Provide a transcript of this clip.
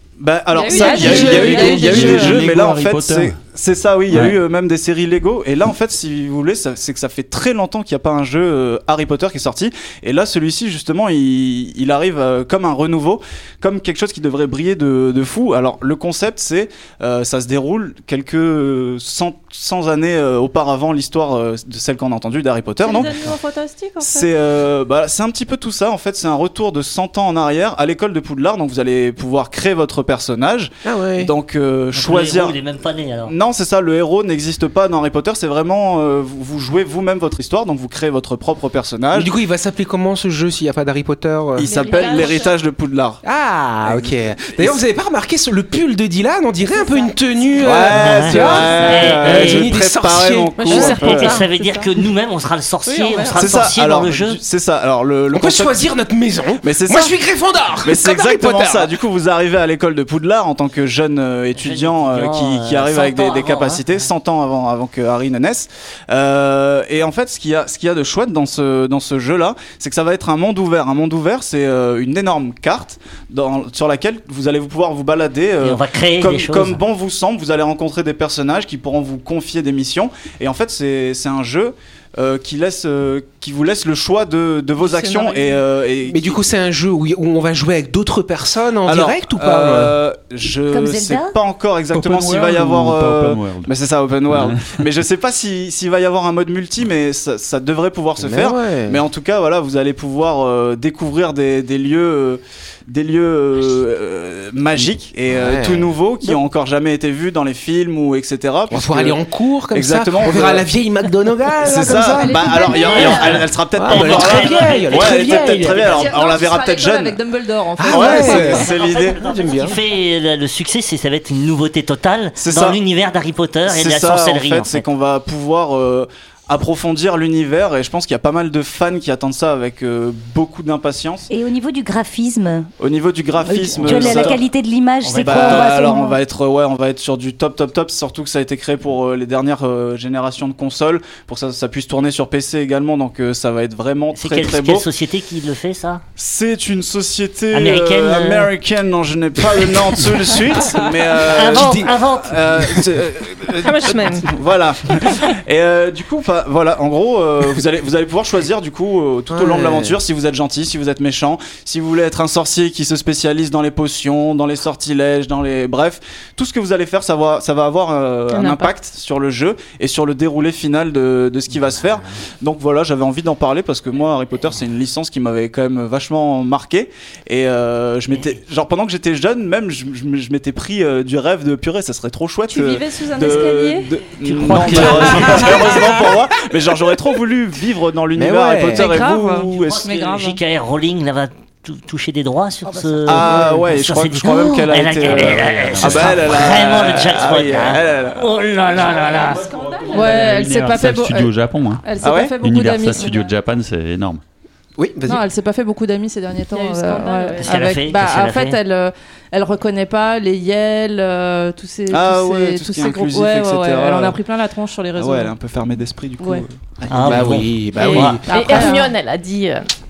bah alors Il y a eu ça, il y a des eu- il y a jeux, eu des- il y a eu des jeux, mais Lego, là en Harry fait Potter. c'est c'est ça, oui, il y a Ouais. eu euh, même des séries Lego. Et là en fait, si vous voulez, ça- c'est que ça fait très longtemps qu'il n'y a pas un jeu euh, Harry Potter qui est sorti. Et là, celui-ci justement, il, il arrive euh, comme un renouveau, comme quelque chose qui devrait briller de, de fou. Alors le concept, c'est euh, ça se déroule quelques 100, 100 années euh, auparavant l'histoire euh, de celle qu'on a entendue d'Harry Potter, non fantastiques en fait. c'est euh, bah, c'est un petit peu tout ça en fait, c'est un retour de 100 ans en arrière à l'école de Poudlard, donc vous allez pouvoir créer votre personnage, Ah ouais. donc euh, Le choisir... héros, Il est même pas né alors. Mm. Non, c'est ça, le héros n'existe pas dans Harry Potter, c'est vraiment euh, vous, vous jouez vous-même votre histoire, donc vous créez votre propre personnage. Du coup, il va s'appeler comment ce jeu s'il n'y a pas d'Harry Potter euh Il s'appelle l'héritage de Poudlard. Ah, ok. D'ailleurs, vous avez pas remarqué ce- le pull de Dylan On dirait un peu une tenue. Ouais, euh, tu c'est vois vrai, Eh, génie ouais, j'ai des préparé sorciers. mon je coup. suis un serpentin. peu. Et Ouais. ça veut C'est dire ça. que nous-mêmes, on sera le Oui, sorcier, on on sera le C'est ça, sorcier alors, dans le jeu. du- c'est ça, alors le, le On peut concept- choisir notre maison. Mais c'est Moi, ça. je suis Gryffondor. Mais c'est comme Harry exactement Potter. ça. Du coup, vous arrivez à l'école de Poudlard en tant que jeune euh, étudiant euh, qui, qui euh, arrive 100 avec des, ans des avant, capacités hein. 100 ans avant, avant que Harry ne naisse. Euh, et en fait, ce qu'il y a, ce qu'il y a de chouette dans ce, dans ce jeu-là, c'est que ça va être un monde ouvert. Un monde ouvert, c'est euh, une énorme carte dans, sur laquelle vous allez pouvoir vous balader. euh, Et on va créer comme, des choses. comme bon vous semble, vous allez rencontrer des personnages qui pourront vous confier des missions. Et en fait, c'est c'est un jeu euh, qui, laisse, euh, qui vous laisse le choix de, de vos Du actions. scénario. Et, euh, et Mais du coup, c'est un jeu où, où on va jouer avec d'autres personnes en alors, direct ou pas euh, Je Comme ne sais Zelda pas encore exactement Open s'il va y world avoir. ou pas euh, open world Mais c'est ça, open world. mais je sais pas si- s'il va y avoir un mode multi, mais ça, ça devrait pouvoir se Mais faire. ouais. Mais en tout cas, voilà, vous allez pouvoir euh, découvrir des, des lieux, euh, des lieux euh, euh, magiques et euh, Ouais. tout nouveaux qui ont encore jamais été vus dans les films ou etc. On va puisque- pouvoir aller en cours comme Exactement, ça. On on verra va- la vieille McDonald's. là, C'est comme ça. ça. Bah, alors, il y en- il y en- elle, elle sera peut-être Ah, pas bah, elle est encore là. très vieille. Elle est Ouais, très elle était peut-être très vieille. vieille. Alors, on la verra peut-être jeune. Avec Dumbledore en fait. Ah ouais, c'est- c'est l'idée. J'aime Ce bien. qui fait le, le succès, c'est ça va être une nouveauté totale C'est dans ça. l'univers d'Harry Potter et de C'est la ça, en sorcellerie. fait, en c'est fait. qu'on va pouvoir euh, approfondir l'univers et je pense qu'il y a pas mal de fans qui attendent ça avec euh, beaucoup d'impatience. Et au niveau du graphisme, Au niveau du graphisme, quelle est ça- la qualité de l'image on va C'est être- quoi bah, on va- alors on va être ouais on va être sur du top top top surtout que ça a été créé pour euh, les dernières euh, générations de consoles pour que ça ça puisse tourner sur PC également donc euh, ça va être vraiment C'est très quelle, très quelle beau. société qui le fait ça C'est une société euh, Américaine, euh, américaine dont je n'ai pas le nom tout de suite mais euh, Invente, invente euh, c'est- euh, Ah, euh, Ah, voilà. Et euh, du coup, enfin, voilà, en gros, euh, vous allez vous allez pouvoir choisir du coup euh, tout au long de Ouais. l'aventure si vous êtes gentil, si vous êtes méchant, si vous voulez être un sorcier qui se spécialise dans les potions, dans les sortilèges, dans les bref, tout ce que vous allez faire, ça va ça va avoir euh, Un un, impact. impact sur le jeu et sur le déroulé final de, de ce qui va se faire. Donc voilà, j'avais envie d'en parler parce que moi Harry Potter, c'est une licence qui m'avait quand même vachement marqué et euh, je m'étais genre pendant que j'étais jeune, même je, je m- je m'étais pris euh, du rêve de purée, ça serait trop chouette Tu euh, vivais sous un de- escalier de- Tu Non, crois que- malheureusement malheureusement pour moi, mais genre j'aurais trop voulu vivre dans l'univers ouais. Harry Potter Mais et grave. vous. est-ce- Parce mais que grave. J.K.R. Rowling là, va tou- toucher des droits sur ce. Ah ouais, je sur crois, cette- je crois même qu'elle a Elle a- été. elle- elle- elle- Ah ce bah, sera elle, elle a- vraiment le jackpot. Ah oui, hein. elle, elle a- Oh là là là là. Ouais, elle s'est pas fait Universal beau- Studio au Japon. Hein. Elle s'est Ah ouais pas fait beaucoup d'amis. Universal Studio Japan, c'est énorme. Oui, vas-y. Non, elle s'est pas fait beaucoup d'amis ces derniers temps. Il y a eu euh, scandale, ouais, Qu'est-ce qu'elle a avec- fait bah, Qu'est-ce qu'elle en a fait, fait elle, euh, elle reconnaît pas les Yel, euh, tous ces, Ah tous ouais, ces, tout ce qui tous est ces groupes. inclusif, Ouais, ouais, etc. ouais, Elle en a pris plein la tronche sur les Ah réseaux. ouais, elle est un peu fermée d'esprit du coup. Ouais. Ah, bah bon. oui, bah Et- oui. Ah, Et Hermione, elle a dit. euh, À